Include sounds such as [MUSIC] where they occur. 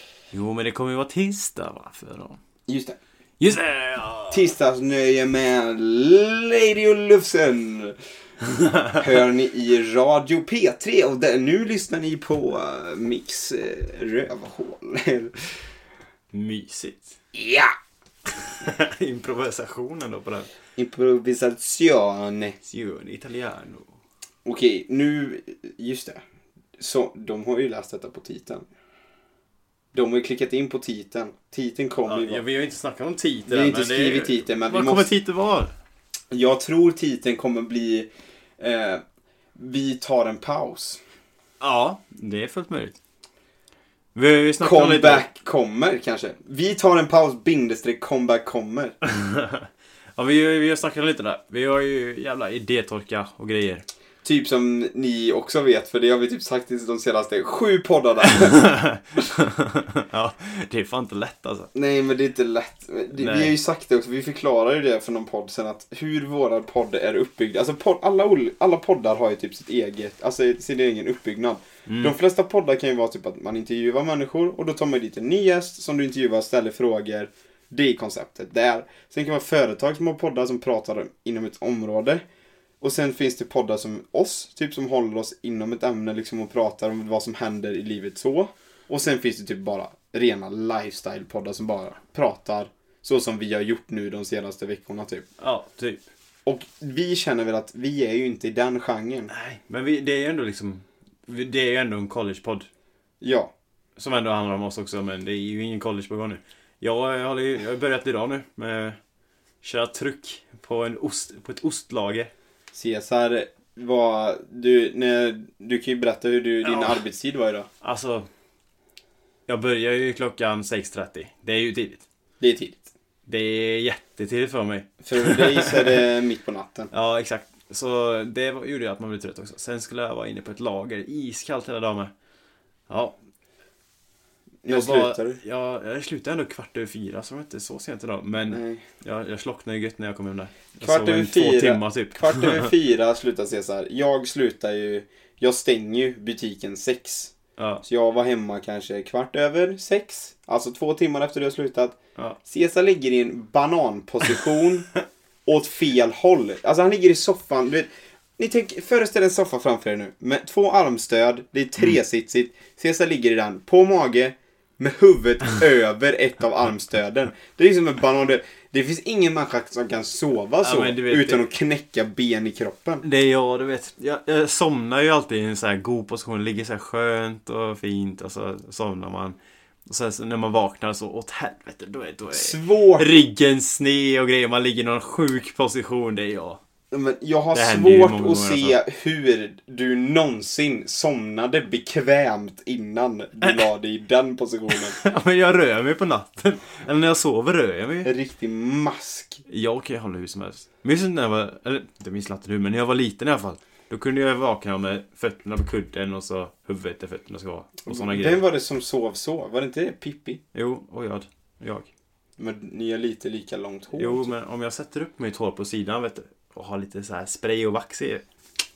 Jo, men det kommer ju vara tisdag va? För då. Just det. Just det! ja. Tisdagsnöje med Lady och Lufsen. Hör ni i Radio P3 och där, nu lyssnar ni på eh, Mix eh, Rövhål. [LAUGHS] Mysigt. ja! [LAUGHS] Improvisationen då på den. Improvisation. Sion italiano. Okej, nu... Just det. Så, de har ju läst detta på titeln. De har ju klickat in på titeln. Titeln Ja, kommer ju... ja, vara- vi har ju inte snackat om titeln Vi har än, inte men det är skrivit ju- titeln, men vi Vad kommer måste- titeln vara? Jag tror titeln kommer bli... Eh, vi tar en paus. Ja, det är fullt möjligt. Vi har ju snackat om lite... Comeback kommer kanske. Vi tar en paus, bindestreck, comeback kommer. Ja, vi, har- vi har snackat om lite där. Vi har ju jävla idétorka och grejer. [LAUGHS] typ som ni också vet, för det har vi typ sagt i de senaste sju poddarna. ja, det är fan inte lätt alltså. Nej, men det är inte lätt. Det- Vi Nej. har ju sagt det också, vi förklarar ju det för någon podd sen att hur våra podd är uppbyggda. Alltså podd, alla, ol- alla poddar har ju typ sitt eget, alltså sin egen uppbyggnad. De flesta poddar kan ju vara typ att man intervjuar människor och då tar man dit en ny gäst som du intervjuar, ställer frågor. Det är konceptet där. Sen kan det vara företag som har poddar som pratar om- inom ett område. Och sen finns det poddar som oss, typ som håller oss inom ett ämne liksom och pratar om vad som händer i livet så. Och sen finns det typ bara rena lifestyle-poddar som bara pratar så som vi har gjort nu de senaste veckorna typ. Ja, typ. Och vi känner väl att vi är ju inte i den genren. Nej, men vi, det är ju ändå liksom... vi- Det är ju ändå en collegepodd. Ja, Som ändå handlar om oss också, men det är ju ingen college på gång nu. Jag eh, håller ju, jag har börjat idag nu med köra truck på, en ost, på ett ostlager. Cesar var... Du, när, du kan ju berätta hur du, din Ja. arbetstid var idag. Alltså, jag börjar ju klockan 6.30. Det är ju tidigt. Det är tidigt. Det är jättetidigt för mig. För dig så är det mitt på natten. Ja, exakt. Så det var- gjorde ju att man blev trött också. Sen skulle jag vara inne på ett lager, iskallt hela dagen med. Ja, var- När slutar du? Ja, jag slutade ändå kvart över fyra, så det var inte så sent idag. Men Nej. jag, jag slocknade ju gött när jag kom hem där. Jag Kvart sov över en fyra. Alltså, två timmar typ. Kvart [LAUGHS] över fyra slutar Cesar. Jag slutar ju... Jag stänger ju butiken sex. Ja, Så jag var hemma kanske kvart över sex. Alltså två timmar efter du har slutat. ja. Cesar ligger i en [LAUGHS] bananposition åt fel håll. Alltså han ligger i soffan. Du vet, ni tänk, föreställ en soffa framför er nu med två armstöd. Det är Mm. tresitsigt. Cesar ligger i den på mage med [LAUGHS] huvudet över ett av armstöden. Det är liksom en banan. Det- Det finns ingen människa som kan sova så men du vet utan det. att knäcka ben i kroppen. Det är jag, du vet. Jag, jag somnar ju alltid i en så här god position. Ligger så här skönt och fint och så somnar man. Och sen så när man vaknar så, åt helvete, då är, då är Svårt. ryggen sned och grejer. Man ligger i någon sjuk position, det är jag. [LAUGHS] Men jag har Det händer ju svårt många att gånger, alltså. se hur du någonsin somnade bekvämt innan [LAUGHS] du la dig i den positionen. Ja, Men jag rör mig på natten. Eller när jag sover rör jag mig. En riktig mask. Jag kan ju hamna hur som helst. Minns du när jag var, eller inte minns inte nu, men när jag var liten i alla fall. Då kunde jag vakna med fötterna på kudden och så huvudet där fötterna ska vara. Och sådana Vem grejer. var det som sov så? Var det inte det? Pippi? Jo, och jag. Jag. Men ni har lite lika långt hår. Jo, typ. men om jag sätter upp mitt hår på sidan vet du. Och har lite så här spray och vax i.